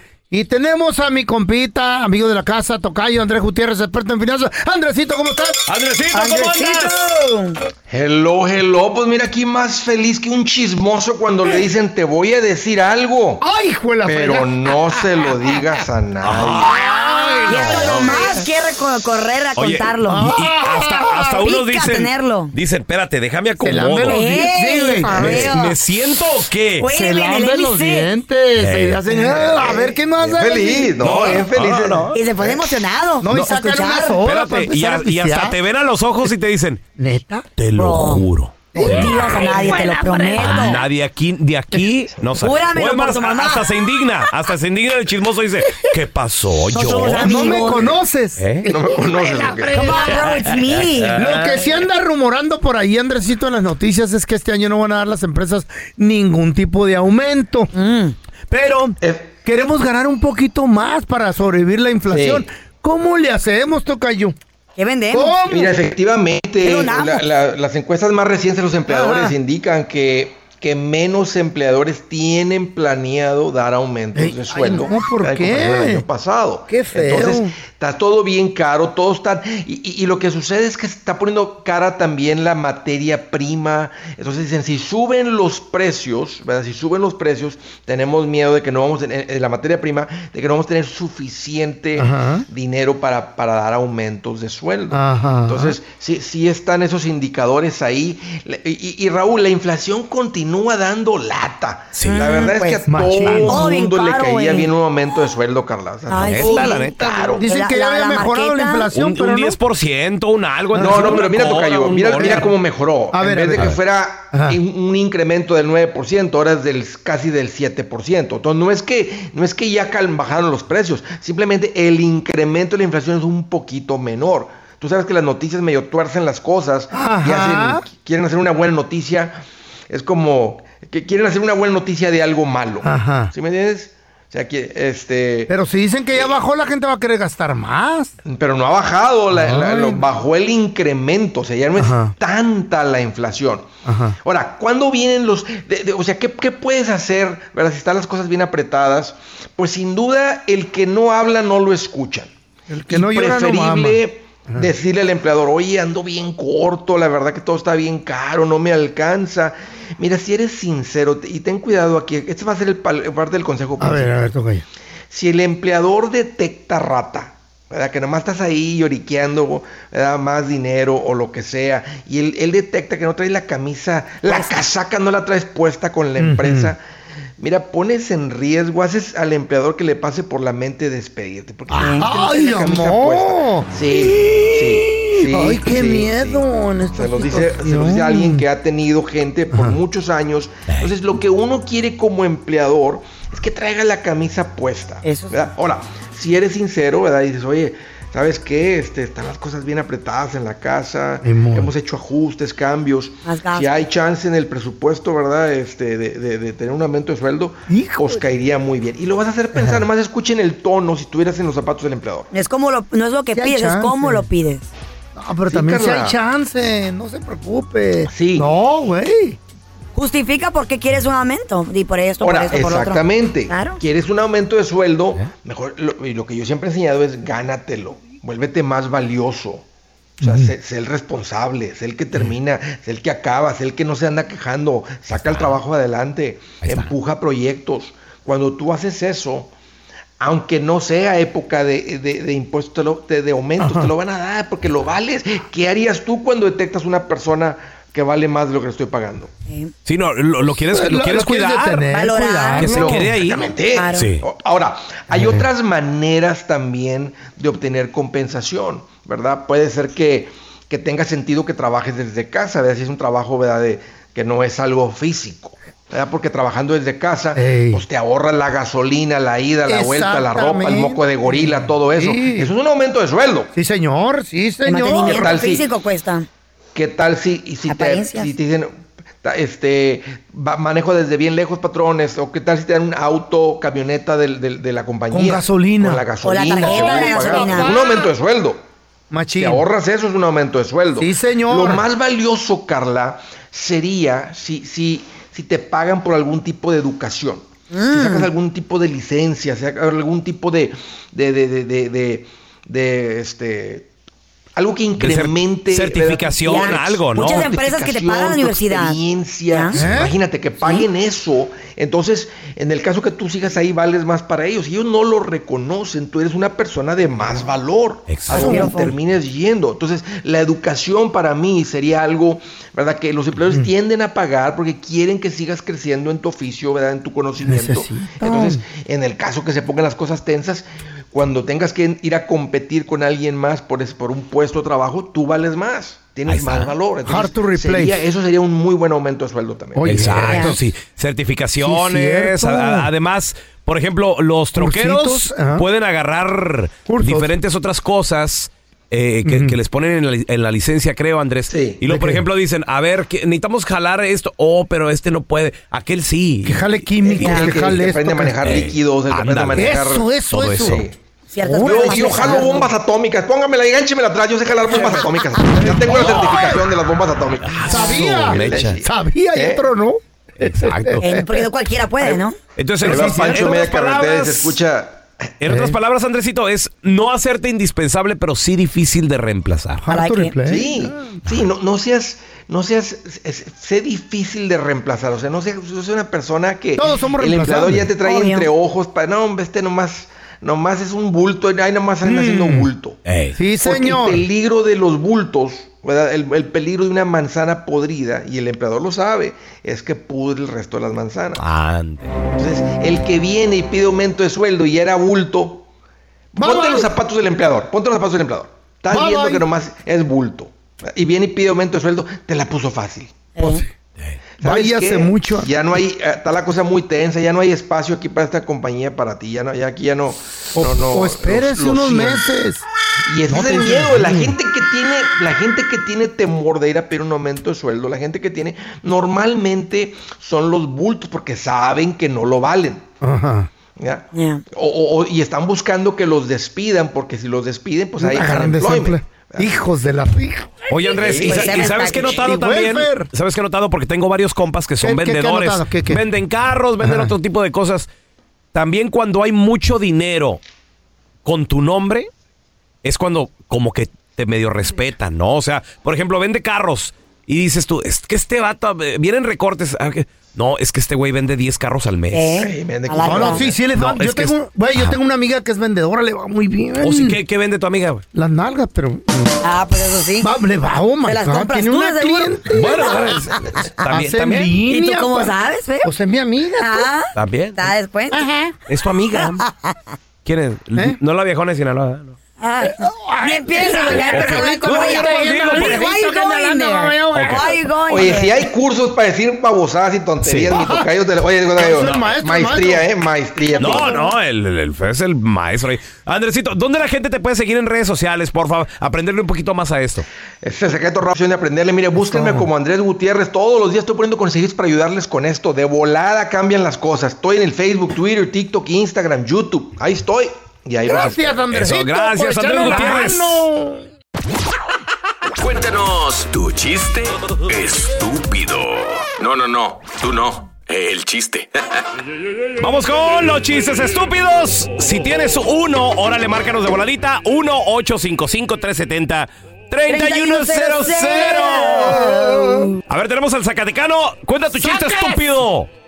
Y tenemos a mi compita, amigo de la casa, Tocayo, Andrés Gutiérrez, experto en finanzas. Andresito, ¿cómo estás? Andresito, ¿cómo andas? Hello, hello, pues mira aquí más feliz que un chismoso cuando le dicen te voy a decir algo, ¡Ay, hijo de la pero fregada! no se lo digas a nadie. Y esto nomás quiere co- correr a Oye, contarlo. Y hasta, hasta unos Pica dicen. tenerlo. Dicen, espérate, déjame Se la acomodo. los Ey, dientes, sí, güey. pa' ver. ¿Me, me siento o qué? Güey, Se en el lamen los hélice. dientes. Ey. y hacen, "Ah, a ver, ¿qué más Bien feliz, no, bien feliz. eh, Y se pone emocionado. No, y Por sacan escuchar. unas horas para Espérate, y, empezar a- a y hasta pistear. te ven a los ojos y te dicen, ¿Neta? te lo Bro. juro. No digas a nadie, te lo A prometo. nadie aquí, de aquí, no sabe. Júramelo O es por más, tu mamá. hasta se indigna, hasta se indigna el chismoso y dice, ¿qué pasó No yo? somos No me Amigos. conoces. ¿Eh? No me conoces. ¿o qué? Come on, bro, it's me. Lo que sí anda rumorando por ahí, Andresito, en las noticias es que este año no van a dar las empresas ningún tipo de aumento. Mm. Pero Eh, queremos ganar un poquito más para sobrevivir la inflación. Sí. ¿Cómo le hacemos, Tocayo? ¿Qué vendemos? ¿Cómo? Mira, efectivamente, Pero nada. la- la- las encuestas más recientes de los empleadores Ajá. indican que, que menos empleadores tienen planeado dar aumentos Ey, ay, de sueldo. no, ¿por al qué? comparación del año pasado. Qué feo. Entonces, está todo bien caro, todo está... Y, y- y lo que sucede es que se está poniendo cara también la materia prima. Entonces dicen, si suben los precios, ¿verdad? Si suben los precios, tenemos miedo de que no vamos a tener, eh, la materia prima, de que no vamos a tener suficiente Ajá. dinero para, para dar aumentos de sueldo. Ajá. Entonces, sí, sí están esos indicadores ahí. La- Y, y- y, Raúl, la inflación continúa dando lata. Sí. La verdad Pues, es que a machín. Todo todo el bien mundo le caro, caía güey. bien un aumento de sueldo, Carla. O sea, Ay, Neta, sí. la neta. Claro. Dicen La- que ya la- había la mejorado la marqueta. Un, inflación, un pero no. 10%, un algo. No, no, pero mira, una cola, Tocayo, un mira, dólar. mira cómo mejoró. A ver, en a vez de ver. que fuera Ajá. in- un incremento del 9%, ahora es del, casi del 7%. Entonces, no es que, no es que ya cal- bajaron los precios, simplemente el incremento de la inflación es un poquito menor. Tú sabes que las noticias medio tuercen las cosas y Ajá. hacen- quieren hacer una buena noticia. Es como que quieren hacer una buena noticia de algo malo. Ajá. ¿Sí me entiendes? O sea, que este. Pero si dicen que ya bajó, la gente va a querer gastar más. Pero no ha bajado, la- la- Ay. lo- bajó el incremento, o sea, ya no es Ajá. tanta la inflación. Ajá. Ahora, ¿cuándo vienen los...? de- de- o sea, ¿qué, qué puedes hacer, verdad? Si están las cosas bien apretadas, pues sin duda el que no habla no lo escuchan. El que no Y llora no mama. preferible decirle al empleador, oye, ando bien corto, la verdad que todo está bien caro, no me alcanza. Mira, si eres sincero, te- y ten cuidado aquí, este va a ser el pal- parte del consejo A ver, principal. a ver, Tocayo. Si el empleador detecta rata, ¿verdad? Que nomás estás ahí lloriqueando, ¿verdad? Más dinero o lo que sea. Y él, él detecta que no traes la camisa, la casaca no la traes puesta con la empresa. mira, pones en riesgo, haces al empleador que le pase por la mente despedirte. Porque ¡Ay, la camisa amor! puesta. Sí, sí, sí, ¡Ay, qué sí, miedo! sí. En esta Se los, dice, se los dice situación. alguien que ha tenido gente por muchos años. Entonces, lo que uno quiere como empleador es que traiga la camisa puesta. Eso sí. ¿verdad? Ahora, si eres sincero, ¿verdad? Y dices, oye, ¿sabes qué? Este, están las cosas bien apretadas en la casa. Ni modo. Hemos hecho ajustes, cambios. Más Ah, gastos. Si hay chance en el presupuesto, ¿verdad? Este, de, de- de tener un aumento de sueldo, Híjole. os caería muy bien. Y lo vas a hacer pensar, nomás escuchen el tono si estuvieras en los zapatos del empleador. Es como lo, no es lo que Sí hay pides, es chance. cómo lo pides. No, pero Sí, también si Carla. hay chance, no se preocupe. Sí. Eh, No, güey. Justifica por qué quieres un aumento. Y por esto, Ahora, por esto, por otro. exactamente. Claro. Quieres un aumento de sueldo, mejor lo, y lo que yo siempre he enseñado es gánatelo, vuélvete más valioso. O sea, sé, sé el responsable, sé el que termina, sé el que acaba, sé el que no se anda quejando, saca el trabajo adelante, empuja proyectos. Cuando tú haces eso, aunque no sea época de, de- de impuestos, te lo- te- de aumentos, te lo van a dar porque lo vales. ¿Qué harías tú cuando detectas una persona que vale más de lo que le estoy pagando? Sí. Sí, no, lo, lo quieres, lo, quieres cuidar. detener, valorar. que se cuidarlo. quede ahí. Exactamente. Claro. Sí. O- Ahora, hay otras maneras también de obtener compensación, ¿verdad? Puede ser que, que tenga sentido que trabajes desde casa, ¿verdad? Si es un trabajo, ¿verdad? De, que no es algo físico. ¿verdad? Porque trabajando desde casa, Ey. pues te ahorras la gasolina, la ida, la vuelta, la ropa, el Exactamente. moco de gorila, todo eso. Sí. Eso es un aumento de sueldo. Sí, señor, sí, El señor. ¿Qué mantenimiento tal si- físico cuesta. ¿Qué tal si, y si, te, Apariencias. si te dicen, ta- este, va- manejo desde bien lejos patrones? ¿O qué tal si te dan un auto, camioneta del- del- de la compañía? Con gasolina. Con la gasolina. tarjeta que de van a pagar. gasolina. Un aumento de sueldo. Machín. Te ahorras eso, es un aumento de sueldo. Sí, señor. Lo más valioso, Carla, sería si, si, si te pagan por algún tipo de educación. Mm. Si sacas algún tipo de licencia, si sacas algún tipo de. de, de, de, de, de- de, este. Algo que incremente. cer- certificación, ¿verdad? Tu- algo, ¿no? Muchas empresas que te pagan la tu universidad. experiencia. ¿Ya? ¿Eh? Imagínate que paguen eso. Entonces, en el caso que tú sigas ahí, vales más para ellos. Ellos no lo reconocen. Tú eres una persona de más valor. Exacto. A donde Beautiful. termines yendo. Entonces, la educación para mí sería algo, ¿verdad? Que los Mm. empleadores tienden a pagar porque quieren que sigas creciendo en tu oficio, ¿verdad? En tu conocimiento. Necesitan. Entonces, en el caso que se pongan las cosas tensas, cuando tengas que ir a competir con alguien más por, es- por un puesto de trabajo, tú vales más. Ahí Tienes está. más valor. Hard to replace. sería- eso sería un muy buen aumento de sueldo también. Oye, Exacto, Yeah. sí. Certificaciones. Sí, cierto. a- a- además, por ejemplo, los troqueros Cursitos, ajá. pueden agarrar Cursos. diferentes otras cosas. eh, que, que les ponen en la, li- en la licencia, creo, Andrés. Sí. Y luego, ¿De por qué? ejemplo, dicen, a ver, que necesitamos jalar esto. Oh, pero este no puede. Aquel sí. Eh, Que jale químicos, El que que, jale el que esto. aprende a que- Eh, manejar Ey, líquidos, el que aprende a ándale. manejar... Eso, eso, todo eso. eso. Sí. Ciertas Yo- Yo, personas yo que jalo pagan. bombas atómicas. Póngamela, enganchemela atrás. Yo sé jalar bombas atómicas. Ya tengo la certificación de las bombas atómicas. Ah. Sabía, Su mecha. sabía y ¿Eh? otro no. Exacto. Eh, porque no cualquiera puede, ¿no? Entonces, Se en va otras- en Pancho otras media carretera y se palabras- escucha... En otras palabras, Andresito, es no hacerte indispensable, pero sí difícil de reemplazar. I Hard like to it. replace. Sí, sí, no, no seas, no seas, es- es- sé difícil de reemplazar, o sea, no seas, no seas una persona que Todos somos el empleador ya te trae Obvio. entre ojos, para, no, hombre, este nomás, nomás es un bulto, ahí nomás andan haciendo bulto. Ey. Sí, Porque señor. El peligro de los bultos, ¿verdad? El, el peligro de una manzana podrida, y el empleador lo sabe, es que pudre el resto de las manzanas. Ande. Entonces, el que viene y pide aumento de sueldo y era bulto, Bye, ponte bye. los zapatos del empleador, ponte los zapatos del empleador. Estás Bye, viendo bye. que nomás es bulto. Y viene y pide aumento de sueldo, te la puso fácil. Eh, ¿Sabes Váyase qué? mucho. Ya no hay, eh, está la cosa muy tensa, ya no hay espacio aquí para esta compañía para ti, ya no, ya aquí ya no. O, no, no, o espérese lo- lo unos siento. meses. Y ese No es te el miedo, la entiendo. gente que tiene, la gente que tiene temor de ir a pedir un aumento de sueldo, la gente que tiene, normalmente son los bultos porque saben que no lo valen. Ajá. ¿ya? Ya. O- o- o- y están buscando que los despidan, porque si los despiden, pues hay Agarran unemployment, desempleo. ¿verdad? Hijos de la fija. Oye Andrés, Sí, y, pues, sa- y eres sabes que he paquete. notado Y también, welfare. sabes que he notado porque tengo varios compas que son ¿Qué- qué- qué he vendedores, notado? ¿Qué- qué? venden carros, venden Ajá. otro tipo de cosas. También cuando hay mucho dinero con tu nombre es cuando como que te medio respetan, ¿no? O sea, por ejemplo, vende carros y dices tú, es que este vato eh, vienen recortes, ah, que- No, es que este güey vende 10 carros al mes. ¿Eh? Sí, me han de- A la No, no, sí, sí, les va. No, yo, es que tengo, es- güey, yo Ajá. tengo una amiga que es vendedora, le va muy bien. O sí, ¿qué, qué vende tu amiga, güey? Las nalgas, pero. Oh, mm. Ah, pues eso sí. Va, le va, oh my ¿Te las God, compras Tiene tú, una de seguro? cliente. Bueno, pues, es- es- Ah, también, Hace también. pues, ¿Y tú línea, cómo pa- sabes, feo? Pues es mi amiga. Ah, También. ¿te das cuenta? Es tu amiga. ¿Quién es? ¿Eh? No la viejona de Sinaloa. ¿no? Ah, no empieces a llegar personal con No, ella. yo te digo, Why porque you visto que anda going hablando, there? no veo, Why you going Oye, there? si hay cursos para decir babosadas y tonterías, Sí. ni tocayos de la... Oye, digo, digo, Es el maestro, el maestría, maestro. ¿eh? Maestría. No, por- no, el, el- el- es el maestro. ahí. Andresito, ¿dónde la gente te puede seguir en redes sociales, por favor? Aprenderle un poquito más a esto. Ese es el secreto rápido de aprenderle. Mire, búsquenme como Andrés Gutiérrez. Todos los días estoy poniendo consejos para ayudarles con esto. De volada cambian las cosas. Estoy en el Facebook, Twitter, TikTok, Instagram, YouTube. Ahí estoy. Y ahí los- Gracias, Andresito. Eso, gracias, por Andrés echarnos la Gutiérrez. mano. Cuéntanos tu chiste estúpido. No, no, no. Tú no. eh, El chiste. Vamos con los chistes estúpidos. Si tienes uno, órale, márcanos de voladita. 1-855-370-3100. A ver, tenemos al Zacatecano. Cuenta tu chiste ¡Sacas! estúpido.